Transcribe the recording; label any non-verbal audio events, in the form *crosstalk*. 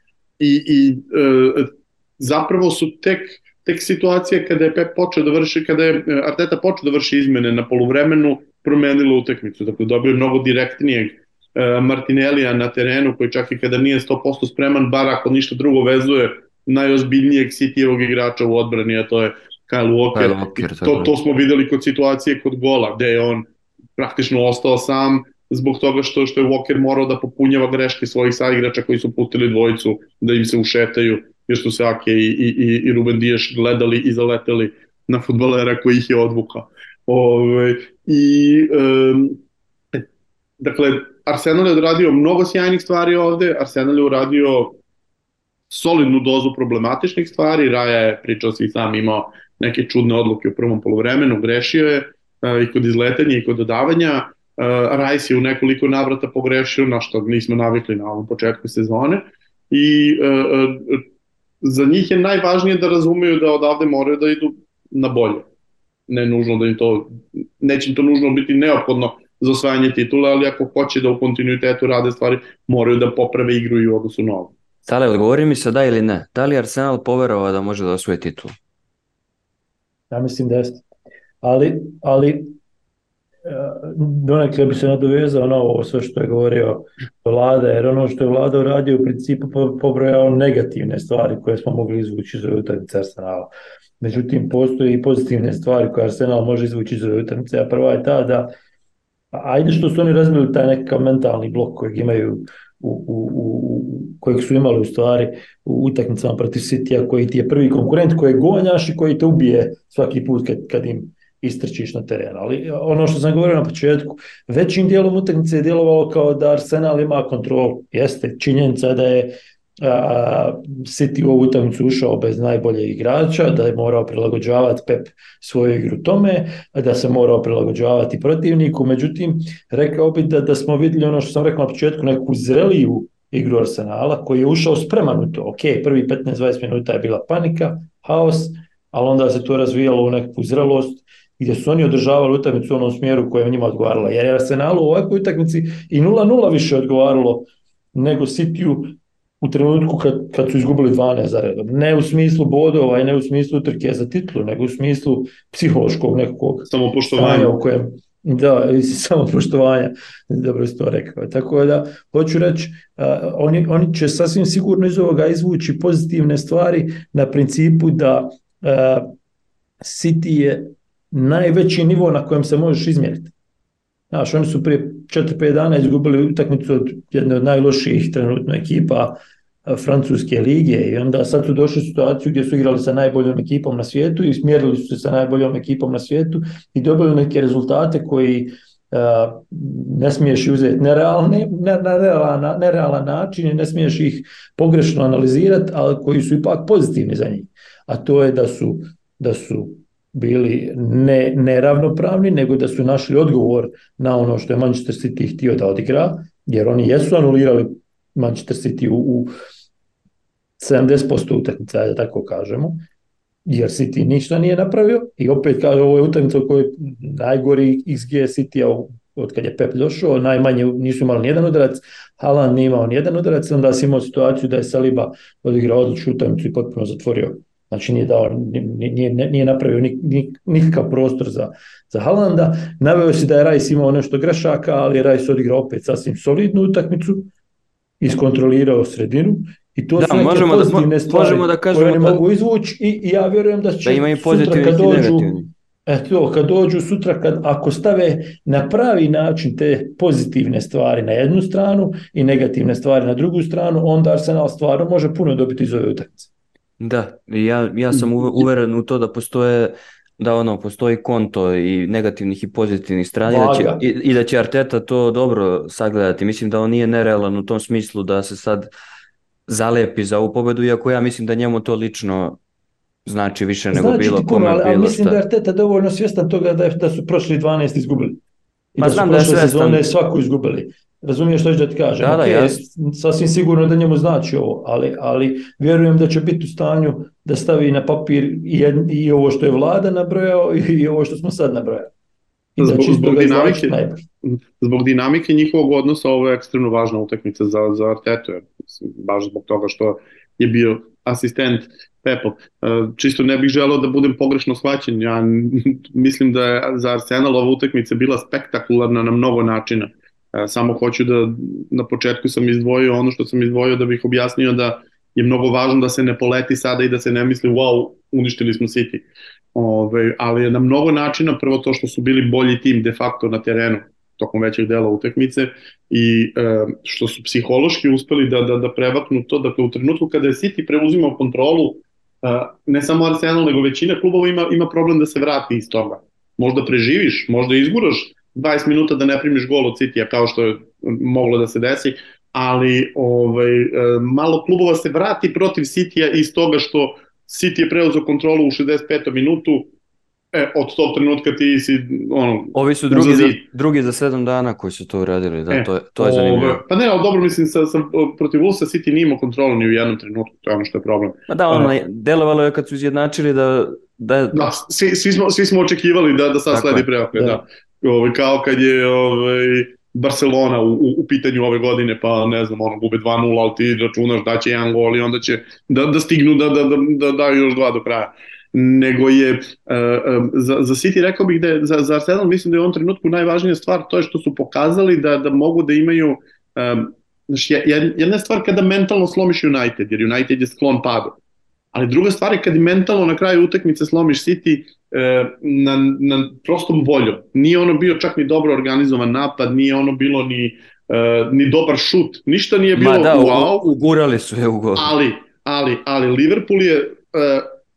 I, i uh, zapravo su tek tek situacija kada je Pep počeo da vrši, kada je e, Arteta počeo da vrši izmene na poluvremenu, promenila utakmicu. Dakle, dobio mnogo direktnijeg uh, Martinellija na terenu, koji čak i kada nije 100% spreman, bar ako ništa drugo vezuje najozbiljnijeg City-evog igrača u odbrani, a to je Kyle Walker. Kyle Walker to, to smo videli kod situacije kod gola, gde je on praktično ostao sam zbog toga što što je Walker morao da popunjava greške svojih saigrača koji su putili dvojicu da im se ušetaju jer su se Ake i, i, i Ruben Diješ gledali i zaleteli na futbolera koji ih je odvukao. Ove, I, um, dakle, Arsenal je odradio mnogo sjajnih stvari ovde, Arsenal je uradio solidnu dozu problematičnih stvari, Raja je, pričao si sam, imao neke čudne odluke u prvom polovremenu, grešio je uh, i kod izletanja i kod dodavanja, uh, Rajs je u nekoliko navrata pogrešio, na što nismo navikli na ovom početku sezone, i uh, za njih je najvažnije da razumeju da odavde moraju da idu na bolje. Ne nužno da im to, neće im to nužno biti neophodno za osvajanje titula, ali ako hoće da u kontinuitetu rade stvari, moraju da poprave igru i u odnosu na ovo. Sale, odgovori mi se da ili ne. Da li Arsenal poverovao da može da osvoje titul? Ja mislim da jeste. Ali, ali donekle bi se nadovezao na ovo sve što je govorio vlada, jer ono što je vlada uradio u principu pobrojao negativne stvari koje smo mogli izvući iz ove utakmice Arsenala. Međutim, postoje i pozitivne stvari koje Arsenal može izvući iz ove utakmice, a prva je ta da ajde što su oni razbili taj nekakav mentalni blok kojeg imaju u, u, u, kojeg su imali u stvari u utakmicama protiv City-a koji ti je prvi konkurent koji gonjaš i koji te ubije svaki put kad, kad im istrčiš na teren. Ali ono što sam govorio na početku, većim dijelom utakmice je djelovalo kao da Arsenal ima kontrol. Jeste činjenica da je a, City u ovu utakmicu ušao bez najbolje igrača, da je morao prilagođavati Pep svoju igru tome, da se morao prilagođavati protivniku, međutim, rekao bih da, da smo videli ono što sam rekao na početku, neku zreliju igru Arsenala, koji je ušao spreman u to. Ok, prvi 15-20 minuta je bila panika, haos, ali onda se to razvijalo u nekakvu zrelost gdje su oni održavali utakmicu u onom smjeru koja je njima odgovarala. Jer je Arsenalu u ovakvoj utakmici i 0-0 više odgovaralo nego Cityu u trenutku kad, kad su izgubili 12 za redom. Ne u smislu bodova i ne u smislu utrke za titlu, nego u smislu psihološkog nekog samopoštovanja u kojem Da, *laughs* samo poštovanja, dobro si to rekao. Tako da, hoću reći, uh, oni, oni će sasvim sigurno iz ovoga izvući pozitivne stvari na principu da uh, City je najveći nivo na kojem se možeš izmjeriti. Znaš, oni su prije 4-5 dana izgubili utakmicu od jedne od najlošijih trenutno ekipa francuske lige i onda sad su došli u situaciju gdje su igrali sa najboljom ekipom na svijetu i smjerili su se sa najboljom ekipom na svijetu i dobili neke rezultate koji uh, ne smiješ uzeti nerealne, nerealan, nerealan način i ne smiješ ih pogrešno analizirati, ali koji su ipak pozitivni za njih. A to je da su, da su bili ne, neravnopravni, nego da su našli odgovor na ono što je Manchester City htio da odigra, jer oni jesu anulirali Manchester City u, u 70% utakmica, da tako kažemo, jer City ništa nije napravio i opet kaže ovo je utakmica u kojoj najgori XG City od kad je Pep došao, najmanje nisu imali nijedan udarac, Haaland nije imao nijedan udarac, onda si imao situaciju da je Saliba odigrao odličnu utakmicu i potpuno zatvorio Znači nije, dao, nije, nije napravio nik, nik, nikakav prostor za, za Halanda. Naveo si da je Rajs imao nešto grešaka, ali je Rajs odigrao opet sasvim solidnu utakmicu, iskontrolirao sredinu i to da, su neke možemo da- pozitivne da, stvari možemo da kažemo koje oni da, mogu izvući i, i ja vjerujem da će da imaju sutra kad dođu, eto, kad dođu sutra, kad, ako stave na pravi način te pozitivne stvari na jednu stranu i negativne stvari na drugu stranu, onda Arsenal stvarno može puno dobiti iz ove utakmice. Da, ja, ja sam uveren u to da postoje da ono postoji konto i negativnih i pozitivnih strana i da, će, i, i da će Arteta to dobro sagledati. Mislim da on nije nerealan u tom smislu da se sad zalepi za ovu pobedu, iako ja mislim da njemu to lično znači više nego znači bilo kome ali, ali mislim šta. da je Arteta dovoljno svjestan toga da, je, da su prošli 12 izgubili. I Ma da znam da je svjestan. sezone svaku izgubili. Razumiješ što ću da ti kažem? Da, da, okay, ja. Sasvim sigurno da njemu znači ovo, ali, ali vjerujem da će biti u stanju da stavi na papir i, i ovo što je vlada nabrojao i, i ovo što smo sad nabrojali. I zbog, da zbog, dinamike, zbog dinamike njihovog odnosa ovo je ekstremno važna utakmica za, za Artetu, jer, baš zbog toga što je bio asistent Pepo. E, čisto ne bih želeo da budem pogrešno shvaćen, ja mislim da je za Arsenal ova utakmica bila spektakularna na mnogo načina samo hoću da na početku sam izdvojio ono što sam izdvojio da bih objasnio da je mnogo važno da se ne poleti sada i da se ne misli wow, uništili smo City. Ove, ali je na mnogo načina prvo to što su bili bolji tim de facto na terenu tokom većeg dela utakmice i e, što su psihološki uspeli da, da, da prevaknu to, dakle u trenutku kada je City preuzimao kontrolu, e, ne samo Arsenal, nego većina klubova ima, ima problem da se vrati iz toga. Možda preživiš, možda izguraš 20 minuta da ne primiš gol od City-a kao što je moglo da se desi, ali ovaj, e, malo klubova se vrati protiv City-a iz toga što City je preuzeo kontrolu u 65. minutu, E, od tog trenutka ti si ono Ovi su drugi za, drugi za 7 dana koji su to uradili, da, e, to je to je zanimljivo. Ove, pa ne, al dobro mislim sa, sa protiv Ulsa City nije imao kontrolu ni u jednom trenutku, to je ono što je problem. Pa da, ono delovalo je kad su izjednačili da da, da svi, svi, smo, svi smo očekivali da, da sad Tako sledi preokret, da. da ovaj, kao kad je ovaj, Barcelona u, u, pitanju ove godine, pa ne znam, ono, gube 2-0, ali ti računaš da će jedan gol i onda će da, da stignu da, da, da, da daju još dva do kraja. Nego je uh, za, za City rekao bih da je za, za Arsenal mislim da je u ovom trenutku najvažnija stvar to je što su pokazali da, da mogu da imaju um, znači, jedna stvar kada mentalno slomiš United, jer United je sklon padu ali druga stvar je kad mentalno na kraju utakmice slomiš City na, na prostom voljom. Nije ono bio čak ni dobro organizovan napad, nije ono bilo ni, e, ni dobar šut, ništa nije bilo Ma da, wow. ugurali su je u gol. Ali, ali, ali Liverpool je e,